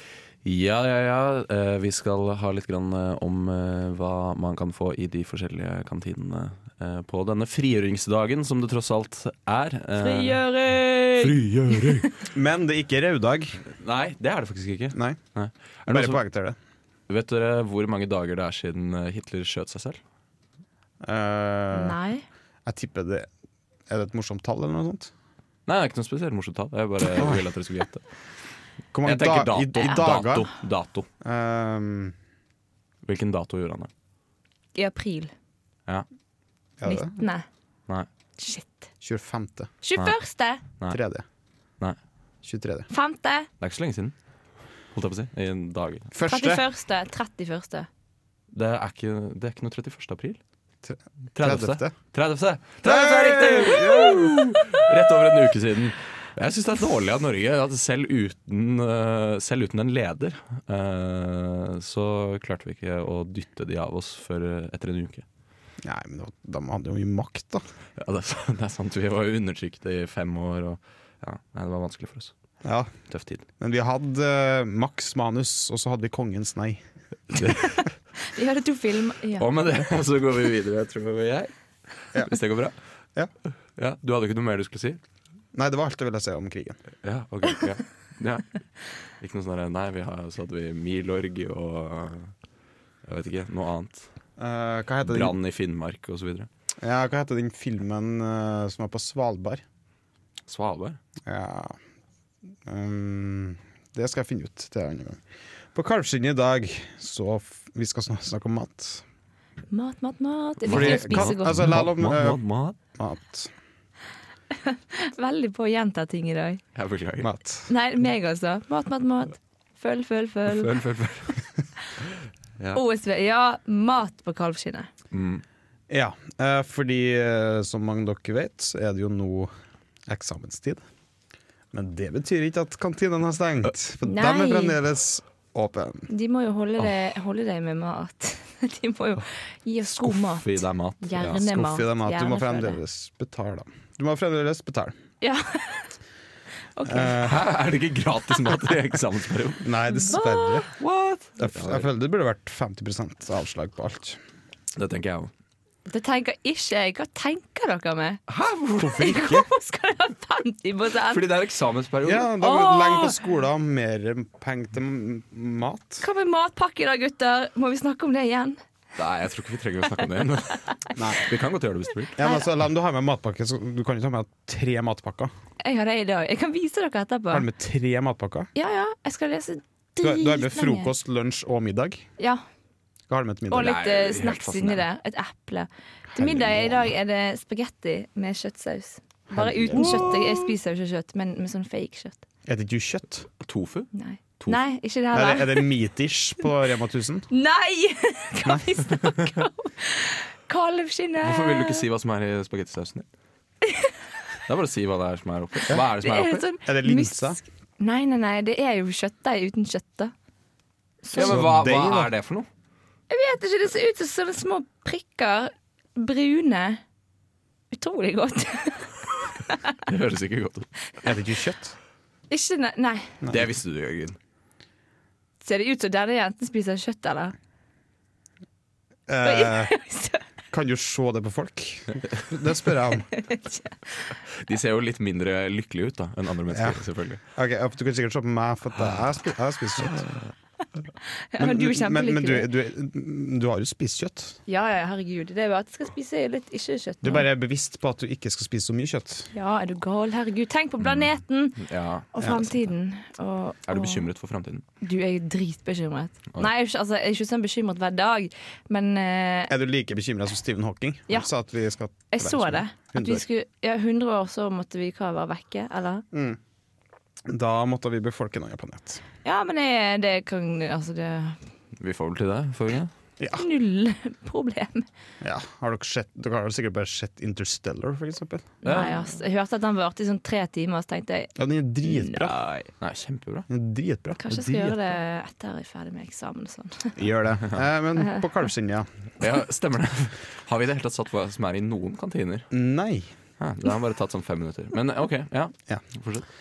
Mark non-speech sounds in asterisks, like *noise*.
Ja, ja, ja. Eh, vi skal ha litt grann eh, om eh, hva man kan få i de forskjellige kantinene eh, på denne frigjøringsdagen, som det tross alt er. Eh, Frigjøring! Frigjøring! Men det er ikke raudag. *laughs* Nei, det er det faktisk ikke. Nei, Nei. Er det bare noen som, poengter det. vet dere hvor mange dager det er siden eh, Hitler skjøt seg selv? Eh, Nei. jeg tipper det Er det et morsomt tall, eller noe sånt? Nei, det er ikke noe spesielt morsomt tall. Jeg bare ville at dere skulle gjette. Hvor mange Jeg tenker da- dato. i, i dager? dato. dato. Ehm, Hvilken dato gjorde han det? I april. Ja. er det det? 19. Nei. Shit. 25. 21. Nei. 3. Nei. 23. 5. Det er ikke så lenge siden. Holdt jeg på å si. I en dag. Første. 31. 31. Det er ikke, det er ikke noe 31. april. Tre- 30. 30. 30. 30 er riktig! Rett over en uke siden. Jeg syns det er dårlig av Norge at selv uten, eh, selv uten en leder, eh, så klarte vi ikke å dytte de av oss før eh, etter en uke. Nei, men det var, de hadde jo mye makt, da. Ja, det, er, sant- det er sant. Vi var jo undertrykt i fem år, og ja, nei, det var vanskelig for oss. Ja, Tøff tid. Men vi hadde eh, maks manus, og så hadde vi kongens nei. Vi hadde to filmer. Ja. Og med det så går vi videre, tror jeg. Ja. Hvis det går bra. Ja. Ja, du hadde ikke noe mer du skulle si? Nei, det var alt jeg ville si om krigen. Ja, ok. Ja. Ja. Ikke noe sånn der, Nei, vi har, så hadde vi Milorg og jeg vet ikke, noe annet. Eh, hva, heter den, Brann i Finnmark osv. ja, hva heter den filmen eh, som var på Svalbard? Svalbard. Ja um, Det skal jeg finne ut til en annen gang. På Kalvskinnet i dag så f Vi skal snak- snakke om mat. Mat, mat, mat. Det eh, er Fordi- viktig å spise kan- godt. altså, la- mat, mat. Mat. Veldig på å gjenta ting i dag. Jeg beklager. Mat. Nei, meg altså. Mat, mat, mat. Følg, følg, følg. Følg, følg, følg. Ja. OSV. *laughs* Ja, mat på kalvskinnet. Mm. Ja, eh, fordi eh, som mange dere vet, så er det jo nå eksamenstid. Men det betyr ikke at kantinen har stengt, for Nei. den er fremdeles åpen. De må jo holde deg, holde deg med mat. *laughs* De må jo gi oss god Oh, mat. Skuff i deg mat. Gjerne Skuff mat. i deg mat. Du må Gjerne følg det. fremdeles betale. Du må fremdeles betale. Ja. *laughs* OK. Eh. Hæ, er det ikke gratis mat i eksamensperioden? Nei, dessverre. What? Jeg, f jeg føler det burde vært 50 avslag på alt. Det tenker jeg òg. Det tenker ikke jeg. Hva tenker dere med? Hæ, hvorfor ikke? *laughs* Hvorfor skal jeg ha 50 Fordi det er eksamensperiode. Ja, da Åh! Lenge på skolen, mer penger til m- mat. Hva med matpakke da, gutter? Må vi snakke om det igjen? Nei, jeg tror ikke vi trenger å snakke om det igjen. *laughs* Nei. Vi kan godt gjøre det hvis du vil. Ja, men altså, Selv om du har med matpakke, så du kan ikke ha med tre matpakker. Jeg har det i dag. Jeg kan vise dere etterpå. Har du med tre matpakker? Ja, ja. Jeg skal lese Du har, du har dritlenge. med frokost, lunsj og middag. Ja. Hva har du med til Og middag? litt Nei, eh, helt snacks inni det. fascinerende. Et eple. Til middag i dag er det spagetti med kjøttsaus. Bare uten kjøtt. Jeg spiser jo ikke kjøtt, men med sånn fake kjøtt. Er det ikke kjøtt? Tofu? Nei, To- Nei ikke det Er det, heller. er det meat-ish på Rema 1000? Nei! *laughs* Hva vi snakker om? Kalvskinnet. Hvorfor vil du ikke si hva som er i spagettisausen din? Det er bare å si hva det er som er oppi. Hva er det som er oppi? sånn Er det linser? mysk- Nei, nei, nei. Det er jo kjøttdeig uten kjøtt, da. Ja, men hva, hva er det for noe? Jeg vet ikke. Det ser ut som sånne små prikker. Brune. Utrolig godt. *laughs* Det høres ikke godt ut. Er det ikke kjøtt? ikke ne- Nei. Det visste du, Jørgen. Ser det ut som denne jenten spiser kjøtt, eller? *laughs* Eh, kan du se det på folk? Det spør jeg om. De ser jo litt mindre lykkelige ut da, enn andre mennesker, selvfølgelig. Ok, Du kan sikkert se på meg, for at jeg, spi- jeg spiser kjøtt. *laughs* Ja, men, du er men, men du, kjempelykkelig. du, du har jo spist kjøtt. Ja, ja, herregud. Det er jo at jeg skal spise litt ikke kjøtt. Du nå. bare er bevisst på at du ikke skal spise så mye kjøtt. Ja, er du gal? Herregud. Tenk på planeten Ja. og framtiden. Og, Er du og- bekymret for framtiden? Du er jo dritbekymret. Oi. Nei, jeg er, ikke, altså, jeg er ikke sånn bekymret hver dag, men eh, Er du like bekymra som Stephen Hawking? Ja. Han sa at vi skal jeg så det. At 100 vi år. skulle Ja, 100 år så måtte vi hva være vekke, eller? Da måtte vi befolke en annen planet. Ja, men jeg, det kan Altså, det er Vi får vel til det, får vi ikke? null *laughs* problem. Ja, har Dere sett, dere har vel sikkert bare sett Interstellar, for eksempel. Ja. Nei, ass. Jeg hørte at den varte i sånn tre timer, så tenkte jeg Ja, den er dritbra. Nei. Nei, kjempebra. Den er dritbra. kanskje jeg skal gjøre det etter jeg er ferdig med eksamen og sånn. Gjør det. Eh, men på kalvskinnet, ja. Ja, stemmer det. *laughs* Har vi i det hele tatt satt hva som er i noen kantiner? Nei. Ja, det har bare tatt sånn fem minutter. Men OK, ja. Ja. Fortsett.